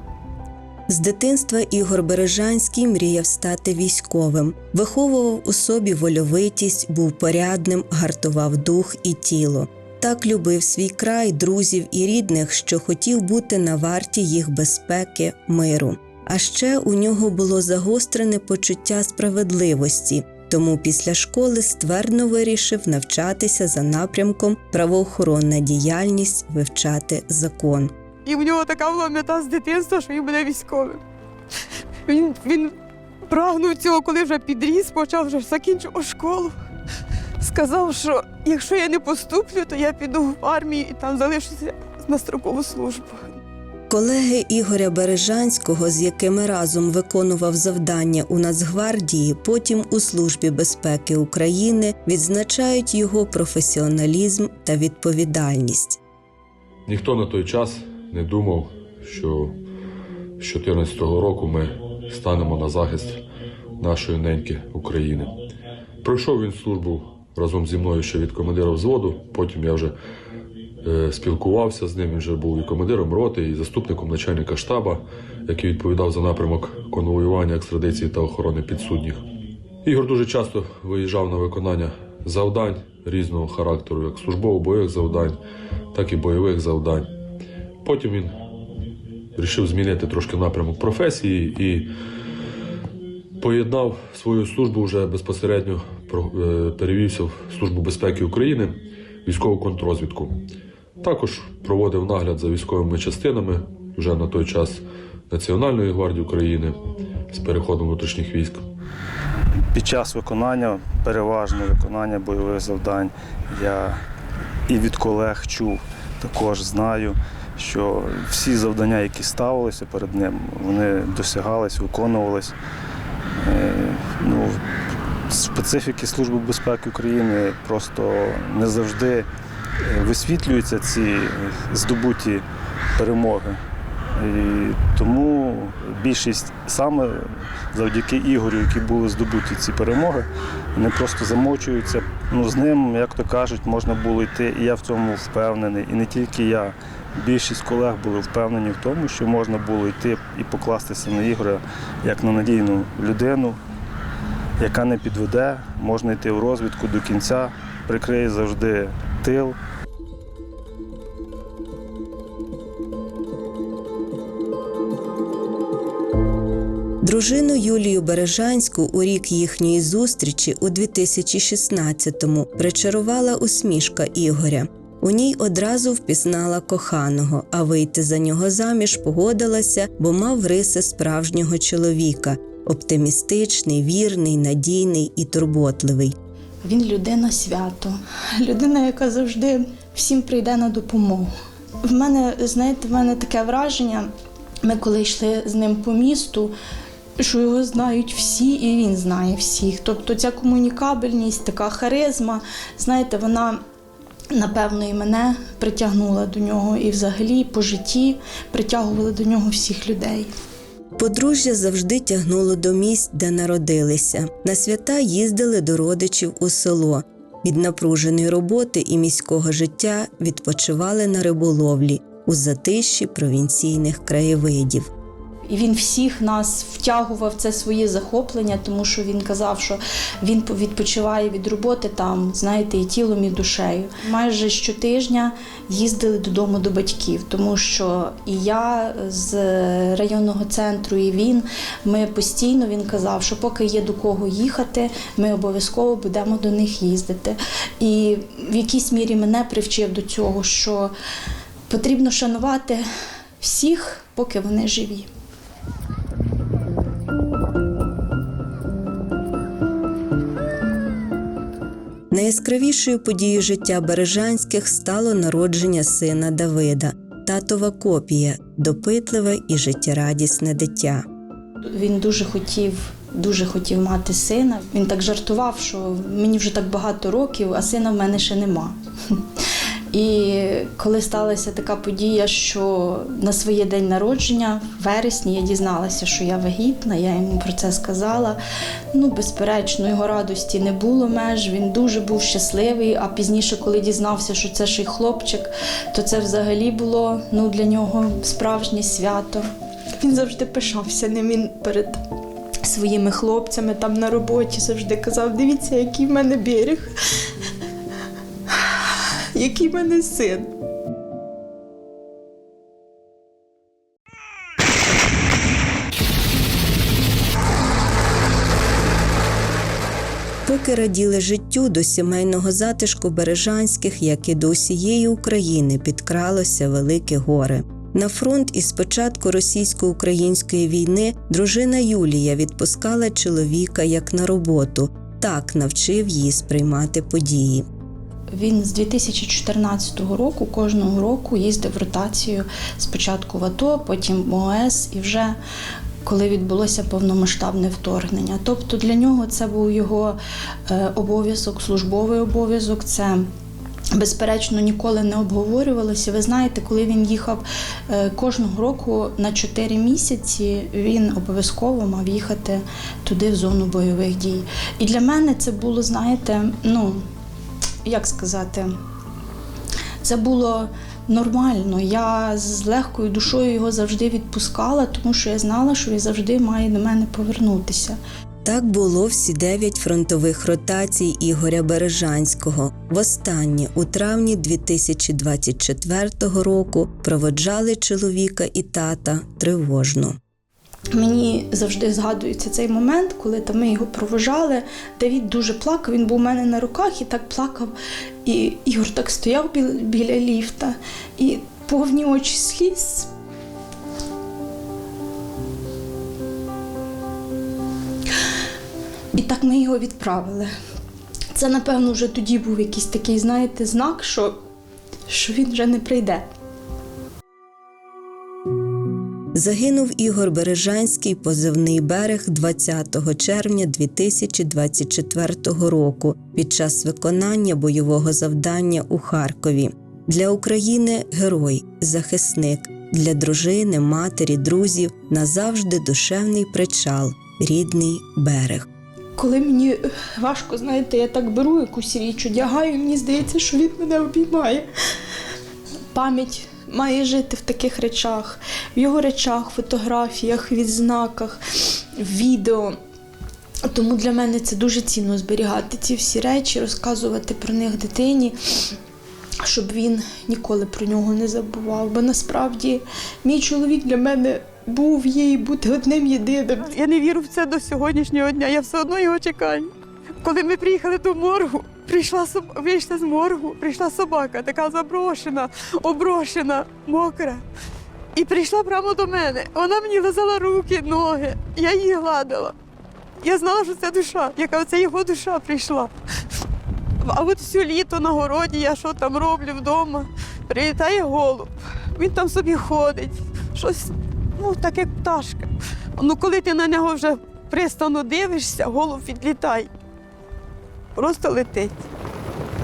З дитинства Ігор Бережанський мріяв стати військовим, виховував у собі вольовитість, був порядним, гартував дух і тіло. Так любив свій край, друзів і рідних, що хотів бути на варті їх безпеки, миру. А ще у нього було загострене почуття справедливості, тому після школи ствердно вирішив навчатися за напрямком правоохоронна діяльність, вивчати закон. І в нього така була мета з дитинства, що він буде військовим. Він, він прагнув цього, коли вже підріс, почав вже закінчив школу. Сказав, що якщо я не поступлю, то я піду в армію і там залишуся на строкову службу. Колеги Ігоря Бережанського, з якими разом виконував завдання у Нацгвардії, потім у Службі безпеки України, відзначають його професіоналізм та відповідальність. Ніхто на той час не думав, що з 2014 року ми станемо на захист нашої неньки України. Пройшов він службу разом зі мною ще від командира взводу. Потім я вже е, спілкувався з ним. Він вже був і командиром роти, і заступником начальника штаба, який відповідав за напрямок конвоювання, екстрадиції та охорони підсудніх. Ігор дуже часто виїжджав на виконання завдань різного характеру, як службово-бойових завдань, так і бойових завдань. Потім він вирішив змінити трошки напрямок професії і поєднав свою службу вже безпосередньо е, перевівся в Службу безпеки України, військову контррозвідку. Також проводив нагляд за військовими частинами вже на той час Національної гвардії України з переходом внутрішніх військ. Під час виконання, переважно виконання бойових завдань, я і від колег чув, також знаю, що всі завдання, які ставилися перед ним, вони досягались, виконувались. Е, Ну, специфіки Служби безпеки України просто не завжди е, висвітлюються ці здобуті перемоги. І тому більшість саме завдяки Ігорю, які були здобуті ці перемоги, вони просто замочуються. Ну, з ним, як то кажуть, можна було йти, і я в цьому впевнений. І не тільки я. Більшість колег були впевнені в тому, що можна було йти і покластися на Ігоря як на надійну людину, яка не підведе, можна йти в розвідку до кінця, прикриє завжди тил. Дружину Юлію Бережанську у рік їхньої зустрічі у 2016-му причарувала усмішка Ігоря. У ній одразу впізнала коханого, а вийти за нього заміж погодилася, бо мав риси справжнього чоловіка оптимістичний, вірний, надійний і турботливий. Він людина свято, людина, яка завжди всім прийде на допомогу. В мене, знаєте, в мене таке враження. Ми коли йшли з ним по місту, що його знають всі, і він знає всіх. Тобто ця комунікабельність, така харизма, знаєте, вона напевно і мене притягнула до нього, і взагалі по житті притягувала до нього всіх людей. Подружжя завжди тягнуло до місць, де народилися. На свята їздили до родичів у село. Від напруженої роботи і міського життя відпочивали на риболовлі у затиші провінційних краєвидів. І він всіх нас втягував це своє захоплення, тому що він казав, що він відпочиває від роботи там, знаєте, і тілом, і душею. Майже щотижня їздили додому до батьків, тому що і я з районного центру, і він. Ми постійно він казав, що поки є до кого їхати, ми обов'язково будемо до них їздити. І в якійсь мірі мене привчив до цього, що потрібно шанувати всіх, поки вони живі. Найяскравішою подією життя Бережанських стало народження сина Давида, татова копія, допитливе і життєрадісне дитя. Він дуже хотів, дуже хотів мати сина. Він так жартував, що мені вже так багато років, а сина в мене ще нема. І коли сталася така подія, що на своє день народження, в вересні, я дізналася, що я вагітна, я йому про це сказала. Ну, безперечно, його радості не було меж. Він дуже був щасливий. А пізніше, коли дізнався, що це ще й хлопчик, то це взагалі було ну, для нього справжнє свято. Він завжди пишався ним. Він перед своїми хлопцями там на роботі завжди казав: дивіться, який в мене берег, який мене син. Поки раділи життю до сімейного затишку Бережанських, як і до усієї України, підкралося велике горе. На фронт із початку російсько-української війни дружина Юлія відпускала чоловіка як на роботу, так навчив її сприймати події. Він з 2014 року кожного року їздив в ротацію спочатку в АТО, потім в ОС і вже коли відбулося повномасштабне вторгнення. Тобто для нього це був його е, обов'язок, службовий обов'язок. Це Безперечно, ніколи не обговорювалося. Ви знаєте, коли він їхав е, кожного року на 4 місяці, він обов'язково мав їхати туди, в зону бойових дій. І для мене це було, знаєте, ну як сказати, це було нормально. Я з легкою душою його завжди відпускала, тому що я знала, що він завжди має до мене повернутися. Так було всі дев'ять фронтових ротацій Ігоря Бережанського. Востаннє у травні 2024 року проводжали чоловіка і тата тривожно. Мені завжди згадується цей момент, коли там ми його провожали. Давід дуже плакав, він був у мене на руках і так плакав. І Ігор так стояв біля, біля ліфта, і повні очі сліз. І так ми його відправили. Це, напевно, вже тоді був якийсь такий, знаєте, знак, що, що він вже не прийде. Загинув Ігор Бережанський позивний берег 20 червня 2024 року під час виконання бойового завдання у Харкові. Для України герой, захисник, для дружини, матері, друзів назавжди душевний причал, рідний берег. Коли мені важко, знаєте, я так беру якусь річ, одягаю, мені здається, що він мене обіймає. Пам'ять має жити в таких речах, в його речах, фотографіях, відзнаках, відео. Тому для мене це дуже цінно зберігати ці всі речі, розказувати про них дитині, щоб він ніколи про нього не забував. Бо насправді мій чоловік для мене був їй бути одним єдиним. Я не вірю в це до сьогоднішнього дня. Я все одно його чекаю. Коли ми приїхали до моргу, прийшла вийшла з моргу, прийшла собака, така заброшена, оброшена, мокра. І прийшла прямо до мене. Вона мені лизала руки, ноги. Я її гладила. Я знала, що це душа, яка це його душа прийшла. А от всю літо на городі я що там роблю вдома, прилітає голуб. Він там собі ходить. Щось, ну, так пташка. Ну, коли ти на нього вже пристано дивишся, голуб відлітає. Просто летить.